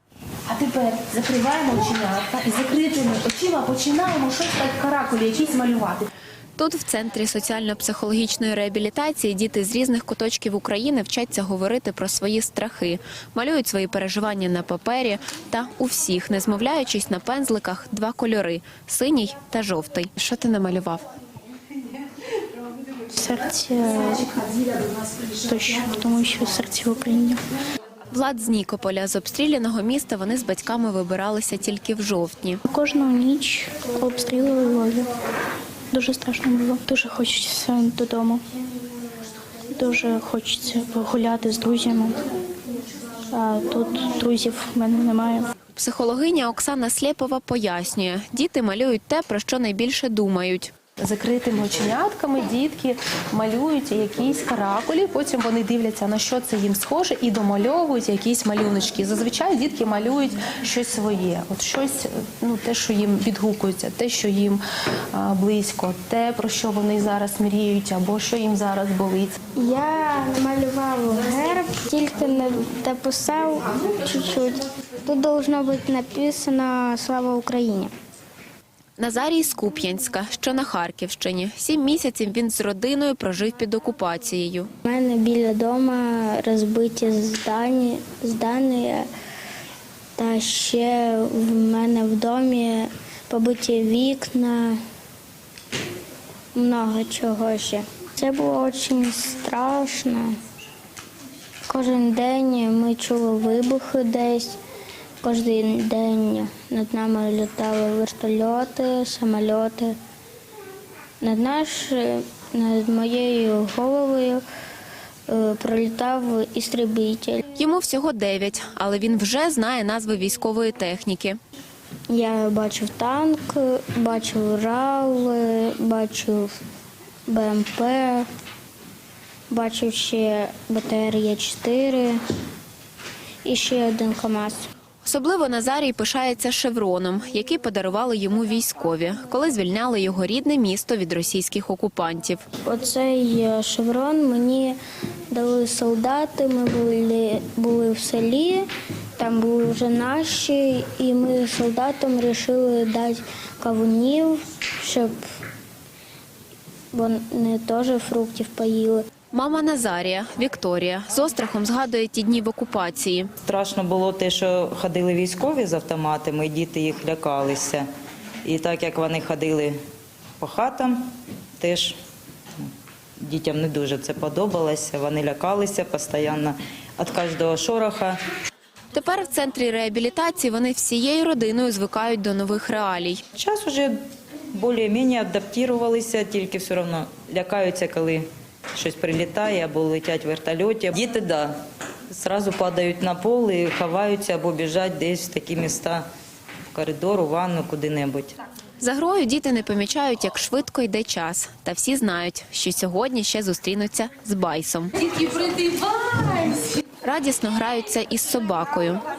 А тепер закриваємо оченятка і закритими очима починаємо щось так каракулі якісь малювати. Тут, в центрі соціально-психологічної реабілітації, діти з різних куточків України вчаться говорити про свої страхи, малюють свої переживання на папері та у всіх, не змовляючись на пензликах, два кольори синій та жовтий. Що ти намалював? серце тощо, тому що серце в Україні. Влад з Нікополя з обстріляного міста вони з батьками вибиралися тільки в жовтні. Кожну ніч обстрілювали. Дуже страшно було. Дуже хочеться додому. Дуже хочеться погуляти з друзями. А тут друзів в мене немає. Психологиня Оксана Слєпова пояснює, діти малюють те, про що найбільше думають. Закритими оченятками дітки малюють якісь каракулі, потім вони дивляться, на що це їм схоже, і домальовують якісь малюночки. Зазвичай дітки малюють щось своє, от щось, ну те, що їм відгукується, те, що їм а, близько, те, про що вони зараз мріють, або що їм зараз болить. Я малював герб, тільки не дописав чуть-чуть. Тут должно бути написано Слава Україні. Назарій з Куп'янська, що на Харківщині. Сім місяців він з родиною прожив під окупацією. У мене біля дома розбиті здання, та ще в мене в домі побиті вікна, много чого ще. Це було дуже страшно. Кожен день ми чули вибухи десь. Кожен день над нами літали вертольоти, самольоти. Над наш, над моєю головою е, пролітав істребитель. Йому всього дев'ять, але він вже знає назви військової техніки. Я бачив танк, бачив РАЛ, бачив БМП, бачив ще БТР Є4 і ще один КАМАЗ. Особливо Назарій пишається шевроном, який подарували йому військові, коли звільняли його рідне місто від російських окупантів. Оцей е, шеврон мені дали солдати. Ми були, були в селі, там були вже наші, і ми солдатам вирішили дати кавунів, щоб вони теж фруктів поїли. Мама Назарія Вікторія з острахом згадує ті дні в окупації. Страшно було те, що ходили військові з автоматами, і діти їх лякалися. І так як вони ходили по хатам, теж ну, дітям не дуже це подобалося. Вони лякалися постійно від кожного шороха. Тепер в центрі реабілітації вони всією родиною звикають до нових реалій. Час вже більш-менш адаптувалися, тільки все одно лякаються, коли щось прилітає або летять в вертольоті. Діти, так, да, зразу падають на пол і ховаються або біжать десь в такі міста, в коридор, у ванну, куди-небудь. За грою діти не помічають, як швидко йде час. Та всі знають, що сьогодні ще зустрінуться з байсом. Дітки, придивайся! Радісно граються із собакою.